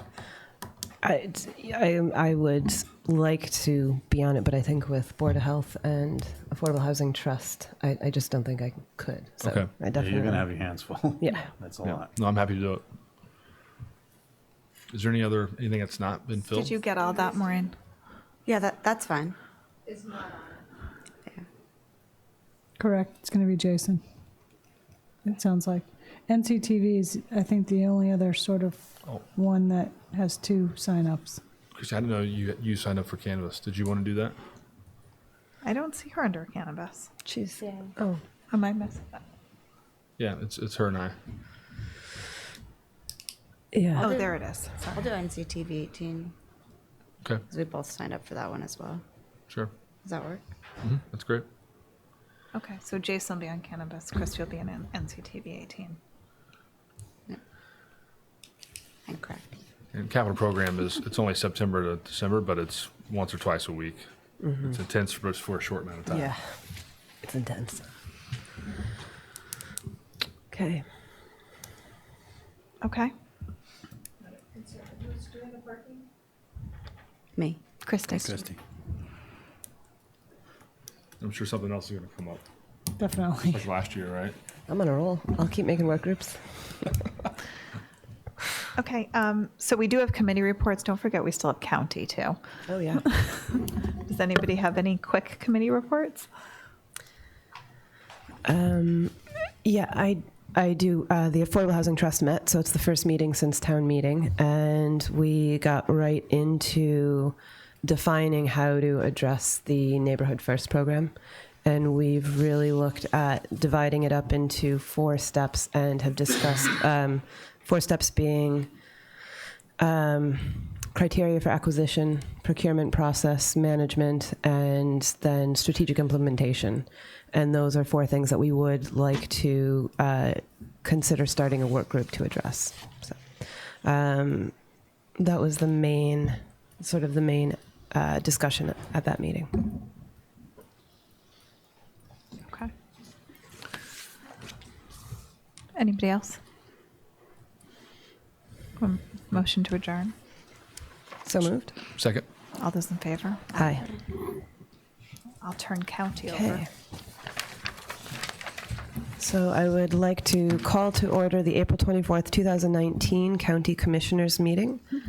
I, I, I would like to be on it, but I think with Board of Health and Affordable Housing Trust, I, I just don't think I could. So Okay. I Yeah, definitely. You're gonna have your hands full. Yeah. That's a lot. No, I'm happy to do it. Is there any other, anything that's not been filled? Did you get all that, Maureen? Yeah, that, that's fine. Correct, it's going to be Jason. It sounds like. NCTV is, I think, the only other sort of Oh. one that has two signups. Chris, I didn't know you, you signed up for Canvas. Did you want to do that? I don't see her under cannabis. She's, oh, Am I missing that? Yeah, it's, it's her and I. yeah. Oh, there it is. Sorry. I'll do NCTV 18 Okay, because we both signed up for that one as well. sure. Does that work? hmm that's great. Okay, so Jason will be on cannabis, Chris will be on N- NCTV 18. And correct. And capital program is, it's only September to December, but it's once or twice a week. Mm-hmm. It's intense for, it's for a short amount of Oh. time. Yeah. It's intense. Okay. Okay, Me. Kristen. Christie. I'm sure something else is going to come up, Definitely. like last year, right? I'm on a roll. I'll keep making work groups. Okay, um, so we do have committee reports. Don't forget, we still have county too. Oh, yeah. Does anybody have any quick committee reports? Um, yeah, I I do. Uh, the Affordable Housing Trust met, so it's the first meeting since town meeting, and we got right into defining how to address the Neighborhood First program, and we've really looked at dividing it up into four steps, and have discussed um, four steps being um, criteria for acquisition, procurement process, management, and then strategic implementation. And those are four things that we would like to uh, consider starting a work group to address. So, um, that was the main, sort of the main uh, discussion at, at that meeting. Okay. Anybody else? Um, Motion to adjourn. So moved. Second. All those in favor? Aye. I'll turn county over. Okay. So I would like to call to order the April 24th, 2019 County Commissioners Meeting,